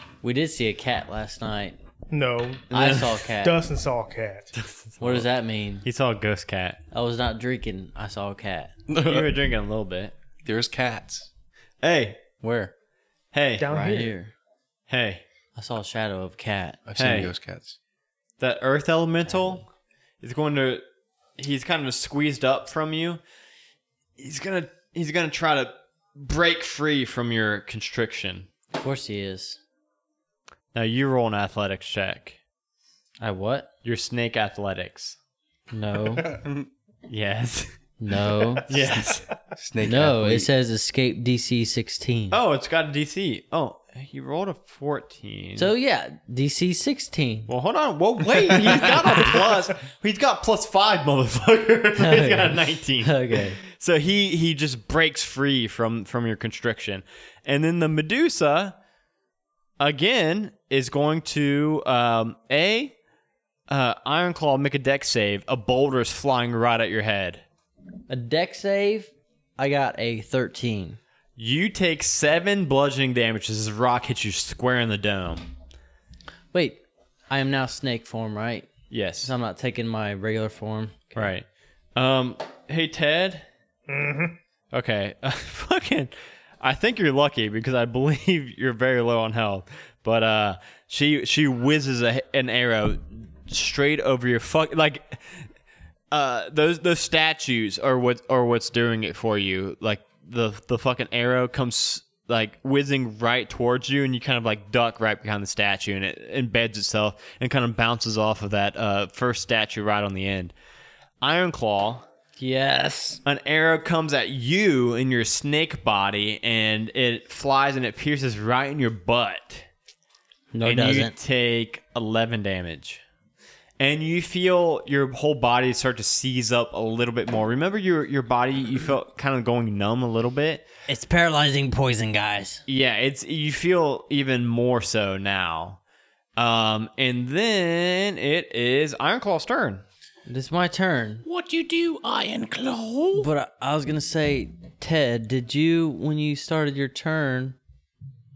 we did see a cat last night. No. I saw a cat. Dustin saw a cat. What does that mean? he saw a ghost cat. I was not drinking. I saw a cat. You were drinking a little bit. There's cats. Hey, Where? hey, Down Right here. here. hey! I saw a shadow of a cat. I've Hey. seen ghost cats. That Earth Elemental is going to. He's kind of squeezed up from you. He's gonna. He's gonna try to break free from your constriction. Of course he is. Now you roll an athletics check. I what? Your snake athletics. No. Yes. No. yes. Snake. No, athlete. it says escape DC 16. Oh, it's got a DC. Oh, he rolled a fourteen. So yeah, DC 16. Well, hold on. Well, wait. He's got a plus. He's got plus five, motherfucker. He's got a nineteen. Okay. So he he just breaks free from from your constriction, and then the Medusa, again, is going to um, a uh, Iron Claw make a deck save. A boulder is flying right at your head. A deck save. I got a 13. You take seven bludgeoning damage as this rock hits you square in the dome. Wait, I am now snake form, right? Yes. So I'm not taking my regular form. Right. Um. Hey, Ted. Mm-hmm. Okay. fucking. I think you're lucky because I believe you're very low on health. But uh, she she whizzes a, an arrow straight over your fuck like. Uh, those those statues are what are what's doing it for you. Like the the fucking arrow comes like whizzing right towards you, and you kind of like duck right behind the statue, and it embeds itself and kind of bounces off of that uh, first statue right on the end. Iron Claw, Yes. an arrow comes at you in your snake body and it flies and it pierces right in your butt. No, and it you doesn't. take 11 damage. And you feel your whole body start to seize up a little bit more. Remember your your body you felt kind of going numb a little bit? It's paralyzing poison, guys. Yeah, it's you feel even more so now. Um and then it is Iron Claw's turn. It's my turn. What you do, Iron Claw? But I, I was going to say, Ted, did you, when you started your turn